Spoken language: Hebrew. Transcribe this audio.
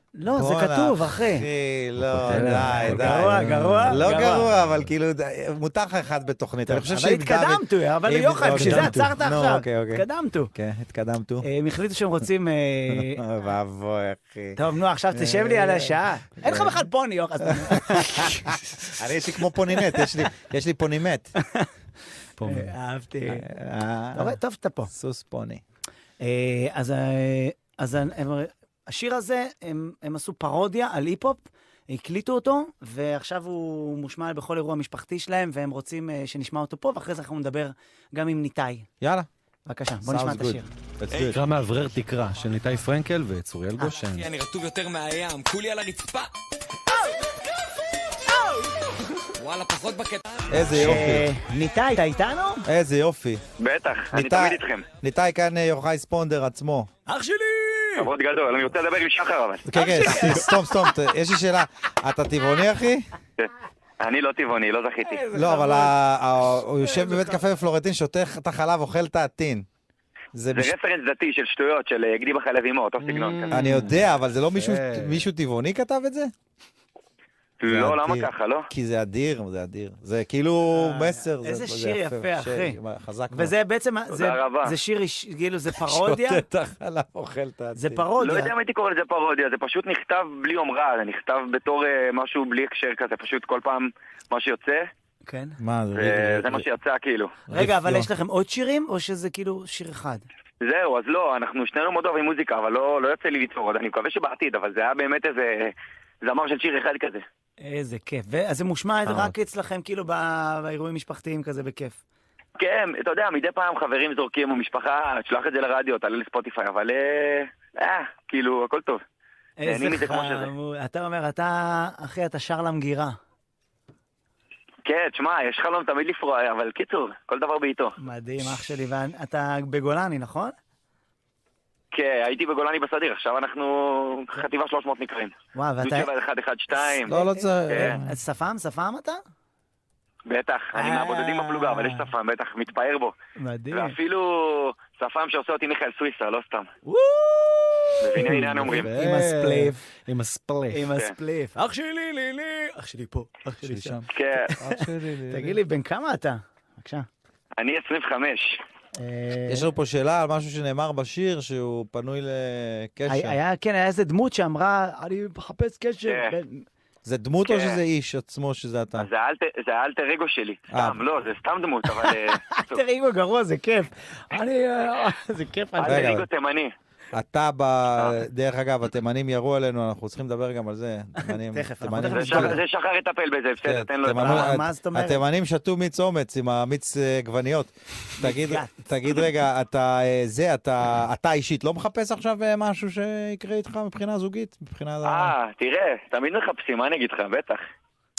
לא, זה בואנה, כתוב, אחי. לא, פותח. די, די. אה, גרוע, גרוע, לא גרוע. גרוע, אבל כאילו, די, מותר לך אחד בתוכנית. אני חושב אבל שאם דוד... התקדמתו, אבל אם- יוחאי, אוקיי. בשביל זה עצרת נו, עכשיו. אוקיי, אוקיי. התקדמתו. כן, התקדמתו. אה, הם החליטו שהם רוצים... אה, אוי ואבוי, אחי. אה, טוב, נו, עכשיו תשב לי על השעה. אין לך בכלל פוני, יוחאי. אני, יש לי כמו פונינט, יש לי- יש לי פונימט. פוני. אהבתי. אה, אתה רואה, טוב שאתה פה. סוס פוני. אה, אז אה, אז הם- הם- השיר הזה, הם הם עשו פרודיה על היפ-הופ, הקליטו אותו, ועכשיו הוא מושמע בכל אירוע משפחתי שלהם, והם רוצים אה, שנשמע אותו פה, ואחרי זה אנחנו נדבר גם עם ניתאי. יאללה. בבקשה, בוא נשמע Sounds את good. השיר. Let's do it. נקרא מאוורר תקרה של ניתאי פרנקל וצוריאל אה, גושן. אחי, אני רטוב יותר מהים, כולי על הרצפה. וואלה, פחות בקטע. איזה יופי. אה, ניתאי, אתה איתנו? איזה יופי. בטח, אני ניתאי- תמיד איתכם. אה, ניתאי כאן אה, יוחאי ספונדר עצמו. אח שלי! כבוד גדול, אני רוצה לדבר עם שחר אבל. כן, כן, אוקיי. ס- סתום, סתום, ת- יש לי שאלה. אתה טבעוני, אחי? אני לא טבעוני, לא זכיתי. לא, אבל ה- ה- אה, הוא יושב בבית קפה בפלורנטין, שותה את החלב, אוכל את העטין. זה זה בש- Mm, רפרנס דתי של שטויות, של אה, גדי בחלב אימו, אותו סגנון כזה. אני יודע, אבל זה לא מישהו- יפה. מישהו טבעוני כתב את זה? לא, למה אדיר. ככה, לא? כי זה אדיר, זה אדיר. זה כאילו אה, מסר. זה- איזה זה שיר יפה, אחי. שיר, חזק מאוד. וזה בעצם, זה- רבה. זה שיר, איש- כאילו, זה פרודיה? שותה את החלב, אוכל את העטין. זה לא פרודיה. יודע אם הייתי קורא לזה פרודיה, זה פשוט נכתב בלי אומרה, זה נכתב בתור אה, משהו בלי הקשר כזה, פשוט כל פעם מה שיוצא, כן. מה, זה... זה- זה מה שיצא כאילו. רגע, אבל יופי. יש לכם עוד שירים, או שזה כאילו שיר אחד? זהו, אז לא, אנחנו שנינו מאוד אוהבים מוזיקה, אבל לא לא יוצא לי ליצור עוד, אני מקווה שבעתיד, אבל זה היה באמת איזה זמר של שיר אחד כזה. איזה כיף. ו- אז זה מושמע רק אצלכם, כאילו, בא- באירועים משפחתיים כזה, בכיף. כן, אתה יודע, מדי פעם חברים זורקים, או משפחה, שלח את זה לרדיו, תעלה לספוטיפיי, אבל אה, אה, כאילו, הכל טוב. איזה נהנים מזה כמו שזה. חמור. אתה אומר, אתה, אחי, אתה שר למגירה. כן, תשמע, יש חלום תמיד לפרוע, אבל קיצור, כל דבר בעיתו. מדהים, אח שלי. ואתה בגולני, נכון? כן, הייתי בגולני בסדיר, עכשיו אנחנו חטיבה 300 נקראים. וואו, דו אה, ואתה... אה, שבע אחד אחד שתיים, לא, לא צריך... כן. אז שפם? שפם אתה? בטח, אני אה. מהבודדים בפלוגה, אבל יש שפם, בטח, מתפאר בו. מדהים. ואפילו שפם שעושה אותי מיכאל סוויסה, לא סתם. אוקיי, וואו! מבינים, הנה אנו אומרים. עם הספליף. עם הספלייף. כן. עם הספליף. אח שלי, לי, לי! אח שלי פה, אח שלי שם. כן, אה, תגיד לי, בן כמה אתה? בבקשה. אני 25. אה, יש לנו פה שאלה על משהו שנאמר בשיר, שהוא פנוי לקשר. היה, כן, היה איזה דמות שאמרה, אני מחפש קשר. כן. בין- זה דמות או כן. שזה איש עצמו שזה אתה? אז זה האלטר- זה האלטר אגו שלי. אה. סתם, לא, זה סתם דמות, אבל... אה, טוב. תראי, איגו גרוע, זה כיף. אני... אה, זה כיף. אני- רגע, אלטר אגו תימני. אתה, ב... דרך אגב, התימנים ירו עלינו, אנחנו צריכים לדבר גם על זה. תימנים- תכף, אנחנו תימנים- תכף זה שחר- זה שחר יטפל בזה, בסדר, כן, תן לו את תמנו- ה... אה, הת- מה זאת אומרת? התימנים שתו מיץ אומץ עם המיץ אה, עגבניות. תגיד, מקלט. תגיד רגע, אתה אה, זה, אתה, אתה אישית לא מחפש עכשיו אה, משהו שיקרה איתך מבחינה זוגית? מבחינה... אה, תראה, תמיד מחפשים, מה אני אגיד לך, בטח.